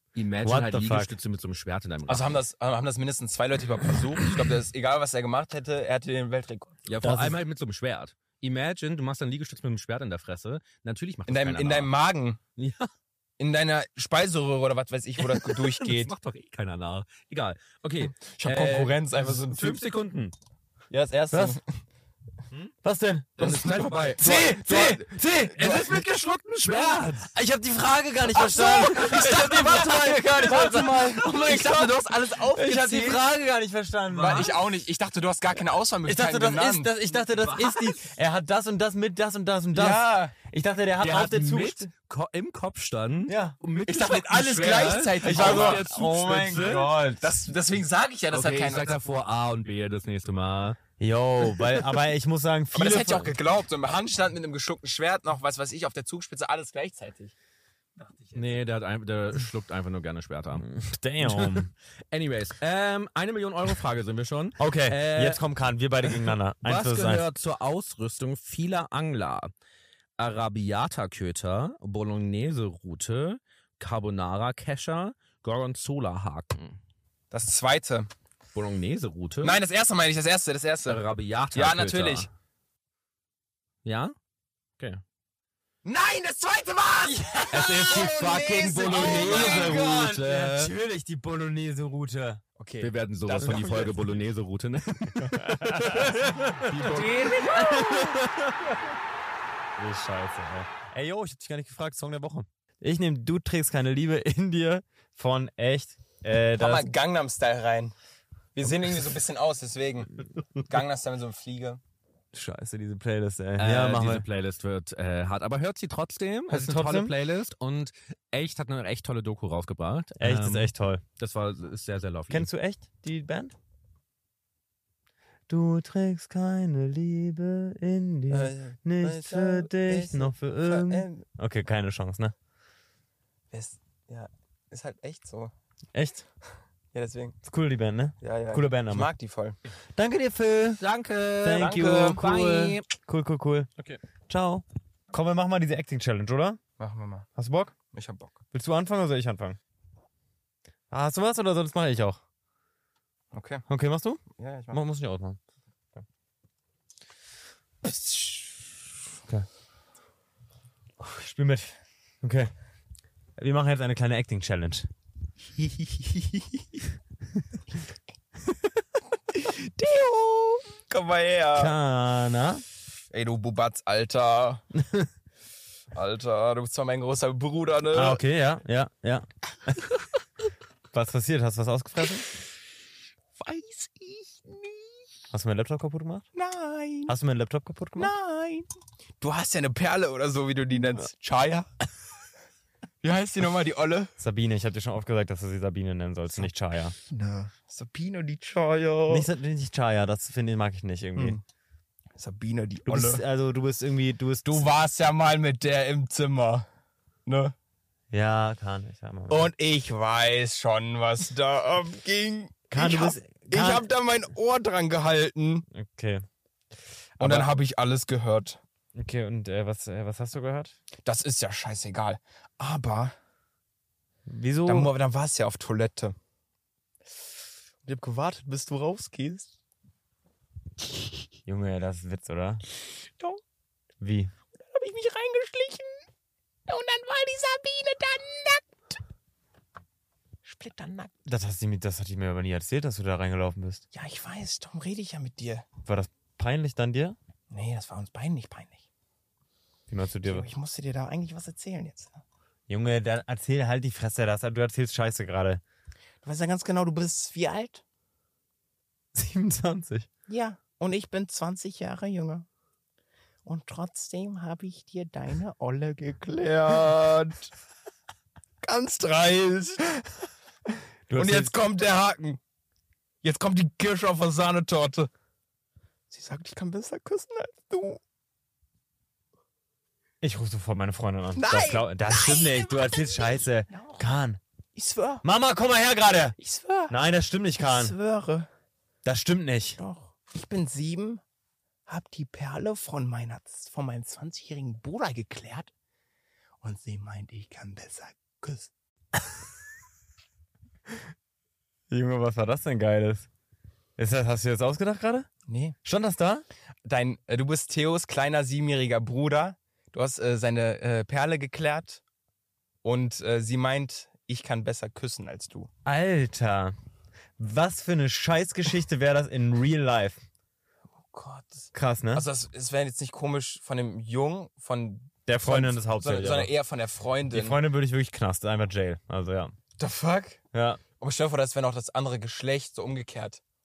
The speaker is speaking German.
Imagine What halt the fuck? Liegestütze mit so einem Schwert in deinem Also haben Rachen. das, haben das mindestens zwei Leute überhaupt versucht. Ich glaube, das ist egal, was er gemacht hätte, er hatte den Weltrekord. Ja, vor das allem ist- halt mit so einem Schwert. Imagine, du machst einen Liegestütz mit einem Schwert in der Fresse. Natürlich macht In das deinem, keiner in deinem nach. Magen. Ja. In deiner Speiseröhre oder was weiß ich, wo das Das durchgeht. macht doch eh keiner nach. Egal. Okay. Ich hab Äh, Konkurrenz, einfach so ein Fünf Typ. Sekunden. Ja, das erste. Was? Was denn? Dann ist gleich vorbei. C, C, C! Es ist mit geschlucktem Schwert. Ich habe die Frage gar nicht verstanden. Ich hab die Frage gar nicht Warte mal. Oh mein ich dachte, du hast alles aufgezählt. Ich habe die Frage gar nicht verstanden. Weil ich auch nicht. Ich dachte, du hast gar keine Ich Auswahlmöglichkeiten dachte, das genannt. ist, das, ich dachte, das ist die. Er hat das und das mit das und das und das. Ja. Ich dachte, der hat Der auf hat der Zug. mit Ko im Kopf standen. Ja. und Mit Ich dachte, geschlucktem alles Schwert gleichzeitig. auf Ich war so, der Zugspitze. oh mein Gott. Das, deswegen sage ich ja, das okay, hat ich sag keiner. davor A und B das nächste Mal. Yo, weil, aber ich muss sagen, viele. Aber das hätte ich auch von- geglaubt. So im Handstand mit einem geschluckten Schwert noch, was weiß ich, auf der Zugspitze, alles gleichzeitig. Nee, der, hat ein, der schluckt einfach nur gerne Schwerter. Damn. Anyways, ähm, eine Million Euro Frage sind wir schon. Okay, Äh, jetzt kommt Kahn, wir beide gegeneinander. Eins Was versus eins. gehört zur Ausrüstung vieler Angler? Arabiata-Köter, Bolognese-Rute, Carbonara-Kescher, Gorgonzola-Haken. Das zweite. Bolognese-Rute? Nein, das erste meine ich, das erste, das erste. Arabiata-Köter. Ja, natürlich. Ja? Nein, das zweite war's! Es ist die fucking Bolognese, oh mein Bolognese-Route. Natürlich die Bolognese-Route. Okay. Wir werden sowas Das von machen die wir Folge jetzt. Bolognese-Route nennen. Wie oh, scheiße, ey. Ey, yo, ich hab dich gar nicht gefragt, Song der Woche. Ich nehme Du trägst keine Liebe in dir von echt. Äh, Mach mal das, Gangnam Style rein. Wir sehen irgendwie so ein bisschen aus, deswegen. Gangnam Style mit so einem Flieger. scheiße, diese Playlist, ey. Äh, ja, machen diese wir. Playlist wird äh, hart, aber hört sie trotzdem. Hört Es ist sie eine tolle trotzdem? Playlist und echt hat eine echt tolle Doku rausgebracht. Echt ist Ähm, echt toll. Das war ist sehr, sehr lovely. Kennst du echt die Band? Du trägst keine Liebe in dir, Äh, nicht für dich, noch für irgend. äh, Okay, keine Chance, ne? ist- Ja, ist halt echt so. Echt? Ja, deswegen. Ist cool, die Band, ne? Ja, ja. Coole Ich Bandname. mag die voll. Danke dir, Phil. Danke. Thank you. danke, Cool. Bye. Cool, cool, cool. Okay. Ciao. Komm, wir machen mal diese Acting-Challenge, oder? Machen wir mal. Hast du Bock? Ich hab Bock. Willst du anfangen oder soll ich anfangen? Ah, Hast du was oder sonst mache ich auch? Okay. Okay, machst du? Ja, ja, ich mach. Mach, muss ich auch machen. Okay. Ich spiel mit. Okay. Wir machen jetzt eine kleine Acting-Challenge. Komm mal her. Kana. Ey, du Bubatz, Alter. Alter, du bist zwar mein großer Bruder, ne? Ah, okay, ja, ja, ja. was passiert? Hast du was ausgefressen? Weiß ich nicht. Hast du meinen Laptop kaputt gemacht? Nein. Hast du meinen Laptop kaputt gemacht? Nein. Du hast ja eine Perle oder so, wie du die nennst. Chaya? Wie heißt die nochmal, die Olle? Sabine, ich habe dir schon oft gesagt, dass du sie Sabine nennen sollst, nicht Chaya. Na, Sabine, die Chaya. Nicht, Sa- nicht Chaya, das finde ich mag ich nicht irgendwie. Oh. Hm. Sabine, die Du Olle. bist also du bist irgendwie du bist du warst ja mal mit der im Zimmer. Ne? Ja, kann ich sag mal. Und ich weiß schon, was da abging. Kahn, ich du hab, bist ich Kahn- hab da mein Ohr dran gehalten. Okay. Und Aber- dann habe ich alles gehört. Okay, und äh, was äh, was hast du gehört? Das ist ja scheißegal. Aber Wieso? dann, mu- dann war es ja auf Toilette. Und ich habe gewartet, bis du rausgehst. Junge, das ist ein Witz, oder? Doch. Wie? Habe ich mich reingeschlichen. Und dann war die Sabine dann nackt. Splitternackt. Das hast du mir das hat die mir aber nie erzählt, dass du da reingelaufen bist. Ja, ich weiß. Darum rede ich ja mit dir. War das peinlich dann dir? Nee, das war uns beiden nicht peinlich. Wie meinst du dir? Ich musste dir da eigentlich was erzählen jetzt. ne? Junge, dann erzähl halt die Fresse das. Du erzählst Scheiße gerade. Du weißt ja ganz genau, du bist wie alt? 27. Ja, und ich bin 20 Jahre jünger. Und trotzdem habe ich dir deine Olle geklärt. Ganz dreist. Du und erzählst- jetzt kommt der Haken. Jetzt kommt die Kirsche auf der Sahnetorte. Sie sagt, ich kann besser küssen als du. Ich rufe sofort meine Freundin an. Nein! das glaub, das stimmt nicht. Du erzählst Scheiße. Kahn. Ich schwör, Mama, komm mal her gerade. ich schwör. Nein, das stimmt nicht, Ich Kahn. schwöre. Das stimmt nicht. Doch. Ich bin sieben, hab die Perle von, meiner, von meinem 20-jährigen Bruder geklärt und sie meint, ich kann besser küssen. Junge, was war das denn Geiles? Ist das, hast du dir das ausgedacht gerade? Nee. Stand das da? Dein, äh, du bist Theos kleiner siebenjähriger Bruder. Du hast äh, seine äh, Perle geklärt und äh, sie meint, ich kann besser küssen als du. Alter. Was für eine Scheißgeschichte wäre das in real life? Oh Gott. Krass, ne? Also das, es wäre jetzt nicht komisch von dem Jungen, von der Freundin von, ist hauptsächlich. sondern, sondern aber. eher von der Freundin. die Freundin würde ich wirklich knast, einfach Jail. Also ja. The fuck? Ja. Aber stell dir vor, das wäre noch das andere Geschlecht, so umgekehrt.